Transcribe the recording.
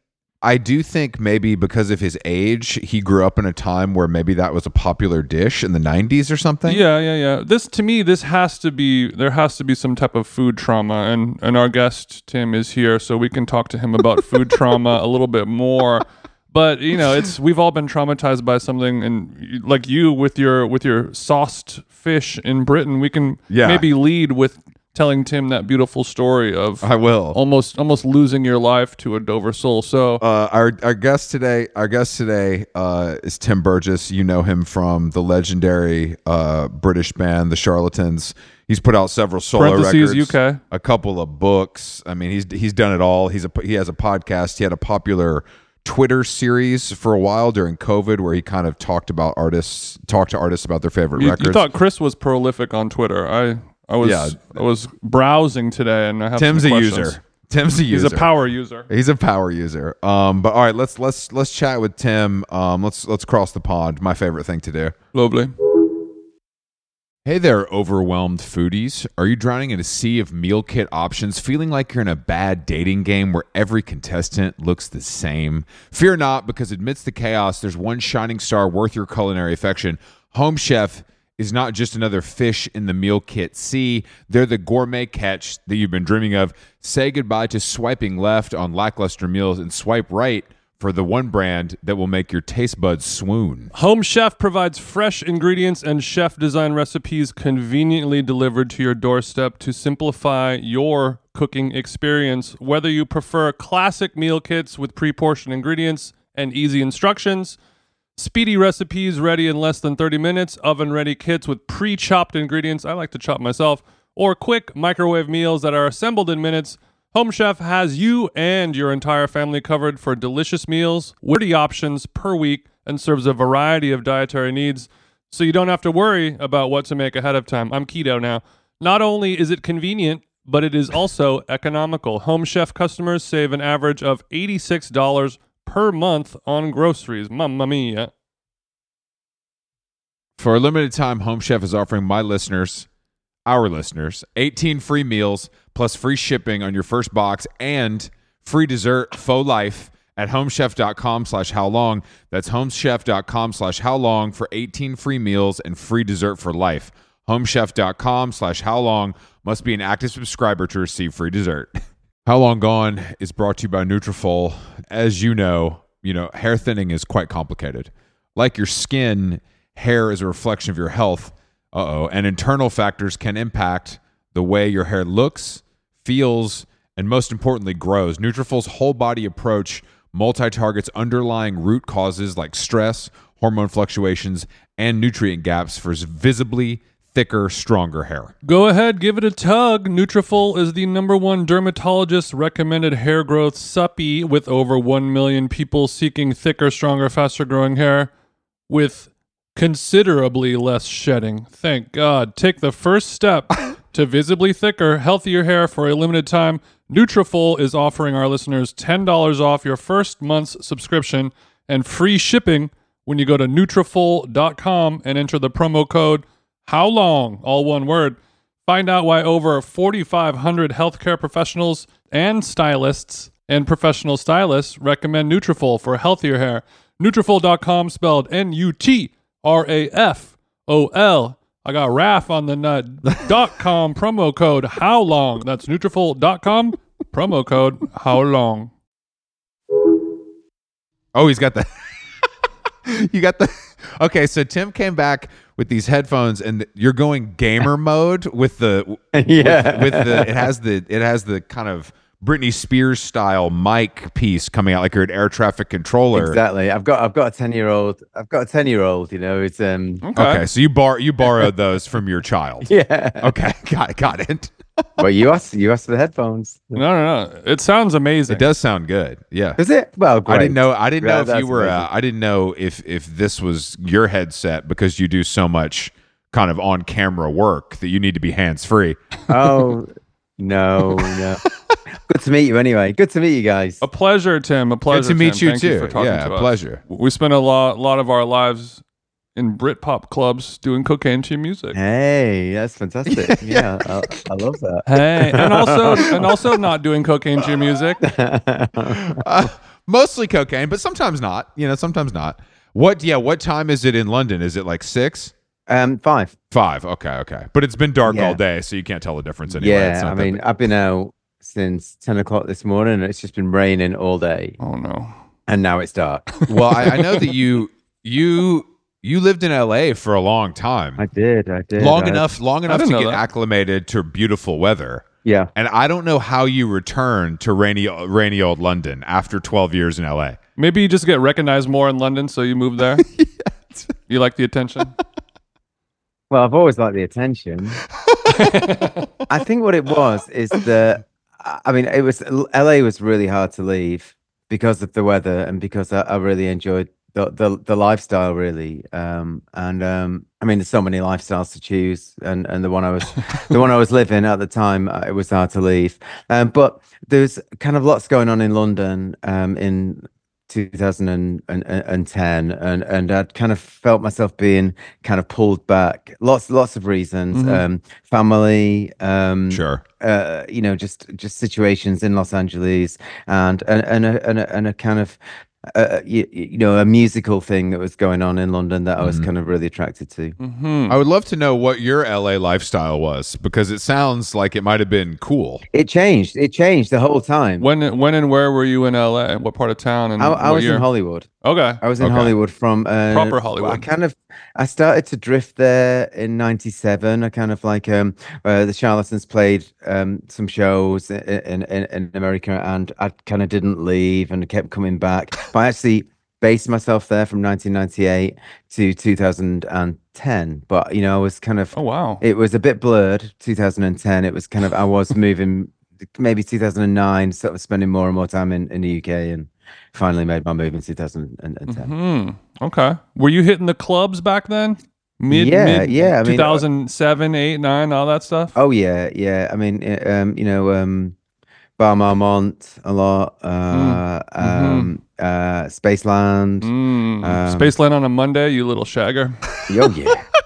I do think maybe because of his age, he grew up in a time where maybe that was a popular dish in the 90s or something. yeah, yeah, yeah. This to me, this has to be there has to be some type of food trauma, and and our guest Tim is here, so we can talk to him about food trauma a little bit more. But you know, it's we've all been traumatized by something, and y- like you with your with your sauced fish in Britain, we can Yeah. maybe lead with telling Tim that beautiful story of I will. almost almost losing your life to a Dover soul. So Uh, our our guest today, our guest today uh, is Tim Burgess. You know him from the legendary uh, British band The Charlatans. He's put out several solo parentheses records. UK. a couple of books. I mean, he's he's done it all. He's a he has a podcast. He had a popular Twitter series for a while during COVID, where he kind of talked about artists, talked to artists about their favorite You, records. you thought Chris was prolific on Twitter. I I was Yeah. I was browsing today and I have Tim's a some questions. user. Tim's a He's user. a power user. He's a power user. Um, but all right, let's let's let's chat with Tim. Um, let's let's cross the pond. My favorite thing to do. Lovely. Hey there, overwhelmed foodies. Are you drowning in a sea of meal kit options, feeling like you're in a bad dating game where every contestant looks the same? Fear not, because amidst the chaos, there's one shining star worth your culinary affection. Home Chef is not just another fish in the meal kit sea, they're the gourmet catch that you've been dreaming of. Say goodbye to swiping left on lackluster meals and swipe right for the one brand that will make your taste buds swoon. Home Chef provides fresh ingredients and chef design recipes conveniently delivered to your doorstep to simplify your cooking experience. Whether you prefer classic meal kits with pre portioned ingredients and easy instructions, speedy recipes ready in less than 30 minutes, oven ready kits with pre chopped ingredients, I like to chop myself, or quick microwave meals that are assembled in minutes. Home Chef has you and your entire family covered for delicious meals, witty options per week, and serves a variety of dietary needs, so you don't have to worry about what to make ahead of time. I'm keto now. Not only is it convenient, but it is also economical. Home Chef customers save an average of $86 per month on groceries. Mamma mia. For a limited time, Home Chef is offering my listeners, our listeners, 18 free meals plus free shipping on your first box and free dessert faux life at homechef.com slash how long. That's homechef.com slash how long for 18 free meals and free dessert for life. Homechef.com slash how long must be an active subscriber to receive free dessert. How Long Gone is brought to you by Nutrafol. As you know, you know, hair thinning is quite complicated. Like your skin, hair is a reflection of your health. Uh-oh. And internal factors can impact the way your hair looks, feels, and most importantly grows. Nutrafol's whole body approach multi-targets underlying root causes like stress, hormone fluctuations, and nutrient gaps for visibly thicker, stronger hair. Go ahead, give it a tug. Nutrafol is the number one dermatologist recommended hair growth suppy with over 1 million people seeking thicker, stronger, faster growing hair with considerably less shedding. Thank God. Take the first step to visibly thicker, healthier hair for a limited time. Nutrafol is offering our listeners $10 off your first month's subscription and free shipping when you go to Nutrafol.com and enter the promo code how long? All one word. Find out why over 4,500 healthcare professionals and stylists and professional stylists recommend Nutrafol for healthier hair. Nutrafol.com spelled N-U-T-R-A-F-O-L. I got RAF on the nut. dot com promo code how long? That's Nutrafol.com promo code how long? Oh, he's got the. you got the. Okay, so Tim came back with these headphones, and you're going gamer mode with the yeah. with the. It has the it has the kind of Britney Spears style mic piece coming out like you're an air traffic controller. exactly. I've got I've got a ten year old. I've got a ten year old. You know, it's um. Uh-huh. Okay, so you bar you borrowed those from your child. Yeah. Okay, got it, got it. Well, you asked you asked for the headphones. No, no, no. It sounds amazing. It does sound good. Yeah. Is it? Well, great. I didn't know. I didn't Yeah, know if that's you were. Uh, amazing. I didn't know if if this was your headset because you do so much kind of on camera work that you need to be hands free. Oh no, no. Good to meet you. Anyway, good to meet you guys. A Oh. pleasure, Tim. A Good pleasure to meet Tim. you Thank too. for talking yeah, to a us. pleasure. We spent a lot, lot of our lives in Britpop clubs doing cocaine to music. Hey, that's fantastic. yeah, I, I love Hey, and also, and also not doing cocaine to music. that. Uh, mostly cocaine, but sometimes not. You know, sometimes not. What? Yeah. What time is it in London? Is it like six? um, five. Five. Okay. Okay. But it's been dark Yeah. all day, so you can't tell the difference anyway. It's yeah, not I that mean, big. I've been out since ten o'clock this morning, and it's just been raining all day, Oh no, and now it's dark. well, I, I know that you you you lived in L.A. for a long time. I did. I did. long I- enough long enough to didn't get know that. acclimated to beautiful weather Yeah. and i don't know how you return to rainy rainy old london after 12 years in la maybe you just get recognized more in London, so you move there. You like the attention. Well, I've always liked the attention. I think what it was is that I I mean, it was LA was really hard to leave because of the weather and because I, I really enjoyed the, the the lifestyle really. Um, and um, I mean, there's so many lifestyles to choose, and and the one I was the one I was living at the time, uh, it was hard to leave. Um, but there's kind of lots going on in London um, in 2010 and, and and I'd kind of felt myself being kind of pulled back. Lots lots of reasons. Mhm. Um, family, um, Sure. uh, you know, just just situations in Los Angeles, and and and a, and a, and a kind of uh, you, you know a musical thing that was going on in London that I was Mhm. kind of really attracted to. Mm-hmm. I would love to know what your LA lifestyle was because it sounds like it might have been cool. It changed. It changed the whole time. When when and where were you in LA? What part of town? And I, what I was year? in Hollywood. Okay. I was in Okay. Hollywood from uh, Proper Well, I Hollywood. kind of I started to drift there in '97. I kind of like um, uh, the Charlatans played um, some shows i- i- in, in in America, and I kind of didn't leave and kept coming back. But I actually based myself there from 1998 to 2010. But you know, I was kind of Oh wow. it was a bit blurred. 2010. It was kind of I was moving maybe 2009, sort of spending more and more time in, in the UK, and finally made my move in 2010. hmm Okay. Were you hitting the clubs back then? Mid, Yeah, mid yeah, I mean, uh, 2007, 8, 9, all that stuff? Oh yeah, yeah. I mean, uh, um, you know, um, Bar Marmont a lot, uh, mhm. um, uh, Spaceland. Mm. um, Spaceland on a Monday, you little shagger. Oh yeah,